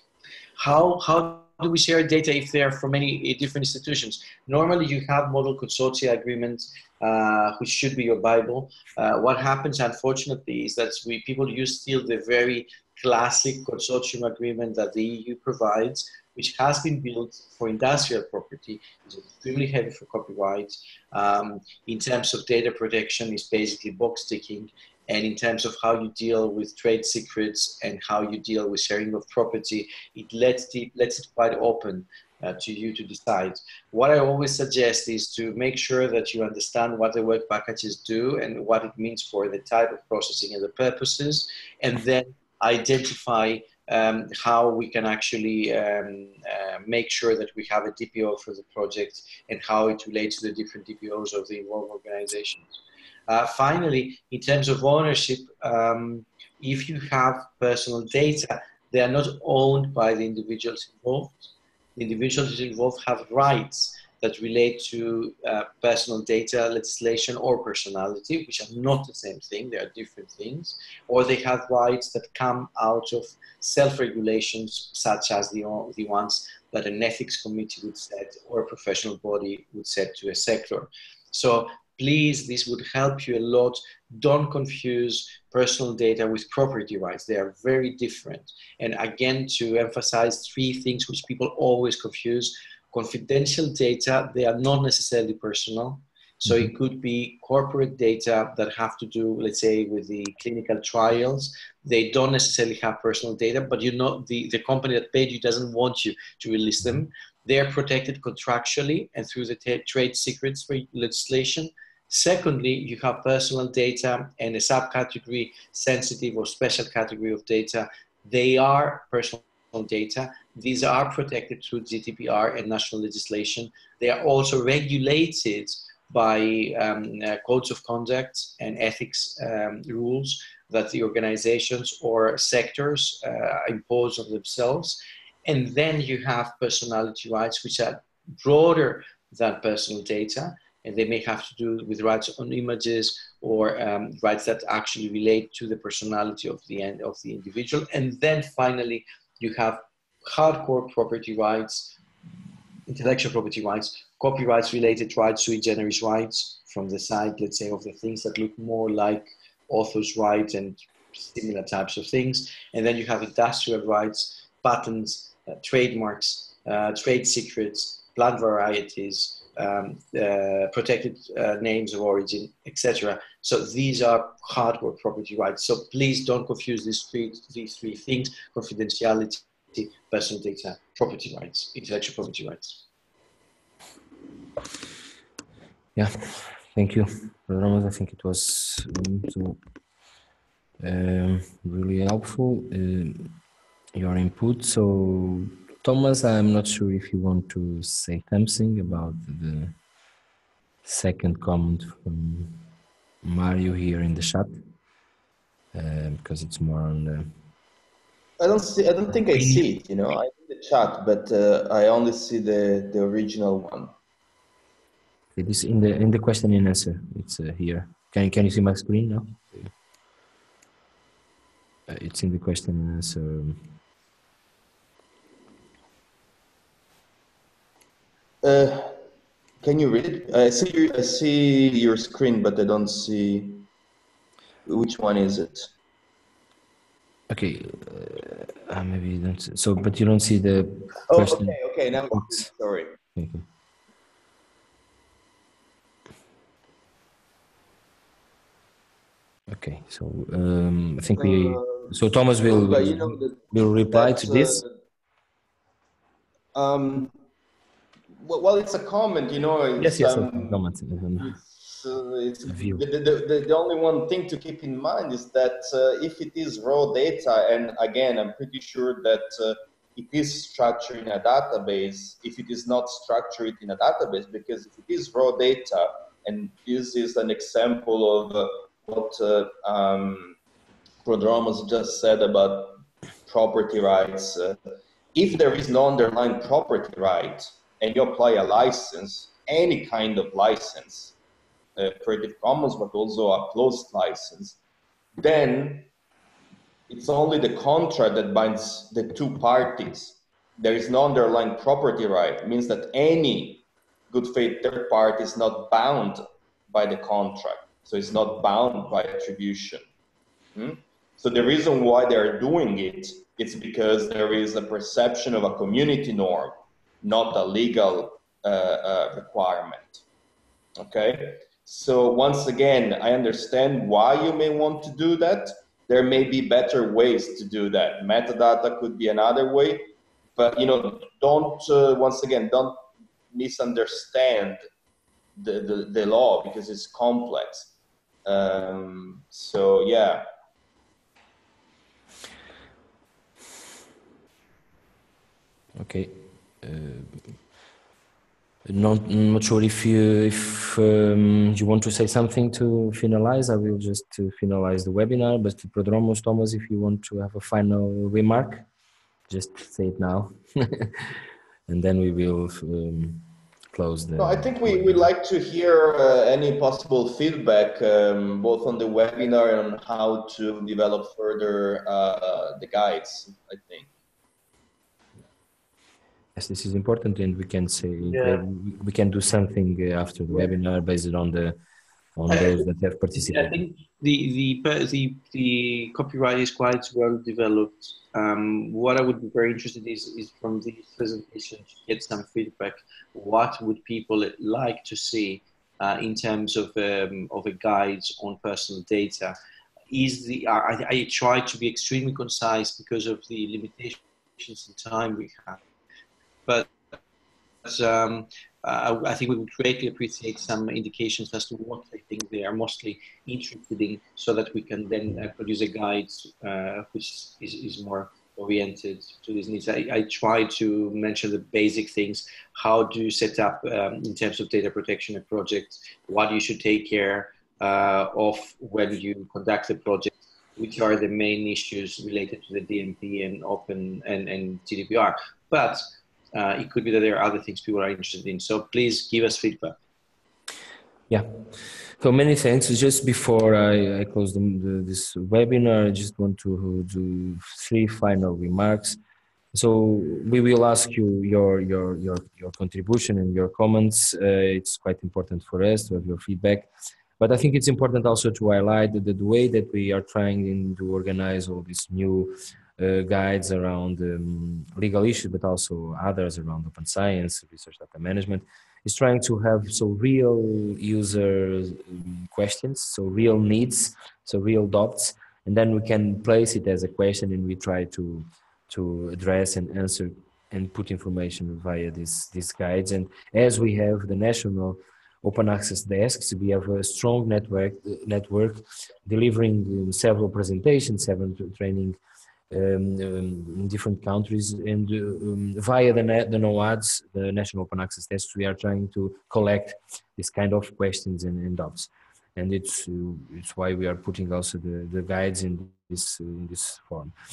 How how do we share data if they're from many uh, different institutions? Normally, you have model consortia agreements, uh, which should be your Bible. Uh, what happens, unfortunately, is that we people use still the very classic consortium agreement that the EU provides, which has been built for industrial property. It's extremely heavy for copyright. Um, in terms of data protection, it's basically box ticking and in terms of how you deal with trade secrets and how you deal with sharing of property, it lets, it, lets it quite open uh, to you to decide. What I always suggest is to make sure that you understand what the work packages do and what it means for the type of processing and the purposes, and then identify um, how we can actually um, uh, make sure that we have a DPO for the project and how it relates to the different DPOs of the involved organizations. Uh, finally, in terms of ownership, um, if you have personal data, they are not owned by the individuals involved. The individuals involved have rights that relate to uh, personal data legislation or personality, which are not the same thing, they are different things, or they have rights that come out of self-regulations such as the, the ones that an ethics committee would set or a professional body would set to a sector. So please, this would help you a lot. Don't confuse personal data with property rights. They are very different. And again, to emphasize three things which people always confuse. Confidential data, they are not necessarily personal. So it mm-hmm. could be corporate data that have to do, let's say, with the clinical trials. They don't necessarily have personal data, but you know the, the company that paid you doesn't want you to release them. They are protected contractually and through the trade secrets legislation. Secondly, you have personal data and a subcategory sensitive or special category of data. They are personal data. These are protected through GDPR and national legislation. They are also regulated by um, uh, codes of conduct and ethics um, rules that the organizations or sectors uh, impose on themselves. And then you have personality rights, which are broader than personal data. And they may have to do with rights on images or um, rights that actually relate to the personality of the end of the individual. And then finally, you have hardcore property rights, intellectual property rights, copyrights related rights, sui generis rights from the side, let's say, of the things that look more like author's rights and similar types of things. And then you have industrial rights, patents, uh, trademarks, uh, trade secrets, plant varieties, um, uh, protected uh, names of origin, etc. So these are hardcore property rights. So please don't confuse these three, these three things, confidentiality, personal data, property rights, intellectual property rights. Yeah, thank you, Ramos. I think it was so, um, really helpful, uh, your input. So Thomas, I'm not sure if you want to say something about the second comment from Mario here in the chat, uh, because it's more on the. I don't see. I don't think I see it. You know, I see the chat, but uh, I only see the the original one. It is in the in the question and answer. It's uh, here. Can can you see my screen now? Uh, it's in the question and answer. Uh, can you read it? I see, your, I see your screen, but I don't see which one is it. Okay, uh, maybe you don't. See, so, but you don't see the oh, question. okay, okay. Now, sorry. Okay. Okay, so um, I think we. Uh, so Thomas will you know, will reply to this. Uh, um, well, it's a comment, you know. yes, yes, um, comment. It's, uh, it's the, the, the, only one thing to keep in mind is that uh, if it is raw data, and again, I'm pretty sure that uh, it is structured in a database, if it is not structured in a database, because if it is raw data, and this is an example of uh, what uh, um, Prodromos just said about property rights, uh, if there is no underlying property right, and you apply a license, any kind of license, uh, Creative Commons, but also a closed license, then it's only the contract that binds the two parties. There is no underlying property right. It means that any good faith third party is not bound by the contract. So it's not bound by attribution. Hmm? So the reason why they're doing it, it's because there is a perception of a community norm not a legal uh, uh, requirement. Okay, so once again, I understand why you may want to do that. There may be better ways to do that. Metadata could be another way, but you know, don't uh, once again don't misunderstand the, the, the law because it's complex. Um, so yeah. Okay. Uh, not not sure if you if um, you want to say something to finalize. I will just to finalize the webinar. But Prodromos, Thomas, if you want to have a final remark, just say it now, and then we will um, close the. No, I think we we like to hear uh, any possible feedback, um, both on the webinar and on how to develop further uh, the guides. I think yes, this is important, and we can say yeah. we can do something uh, after the webinar based on the on those that have participated. I think the the the, the copyright is quite well developed. Um, what I would be very interested in is, is from these presentations to get some feedback. What would people like to see uh, in terms of um, of a guide on personal data? Is the I, I try to be extremely concise because of the limitations in time we have but um, uh, I think we would greatly appreciate some indications as to what they think they are mostly interested in so that we can then uh, produce a guide uh, which is, is more oriented to these needs. I, I try to mention the basic things. How do you set up um, in terms of data protection a project? What you should take care uh, of when you conduct the project? Which are the main issues related to the DMP and open and, and GDPR? But uh, it could be that there are other things people are interested in. So please give us feedback. Yeah. So many thanks. Just before I, I close the, the, this webinar, I just want to do three final remarks. So we will ask you your your your your contribution and your comments. Uh, it's quite important for us to have your feedback. But I think it's important also to highlight that the way that we are trying to organize all these new uh, guides around um, legal issues, but also others around open science, research data management, is trying to have so real user um, questions, so real needs, so real doubts, and then we can place it as a question and we try to to address and answer and put information via these these guides. And as we have the national open access desks, we have a strong network network delivering um, several presentations, several training um, um, in different countries and uh, um, via the, the NOADS, the National Open Access Desks, we are trying to collect this kind of questions and, and doubts. And it's, uh, it's why we are putting also the, the guides in this, in this form.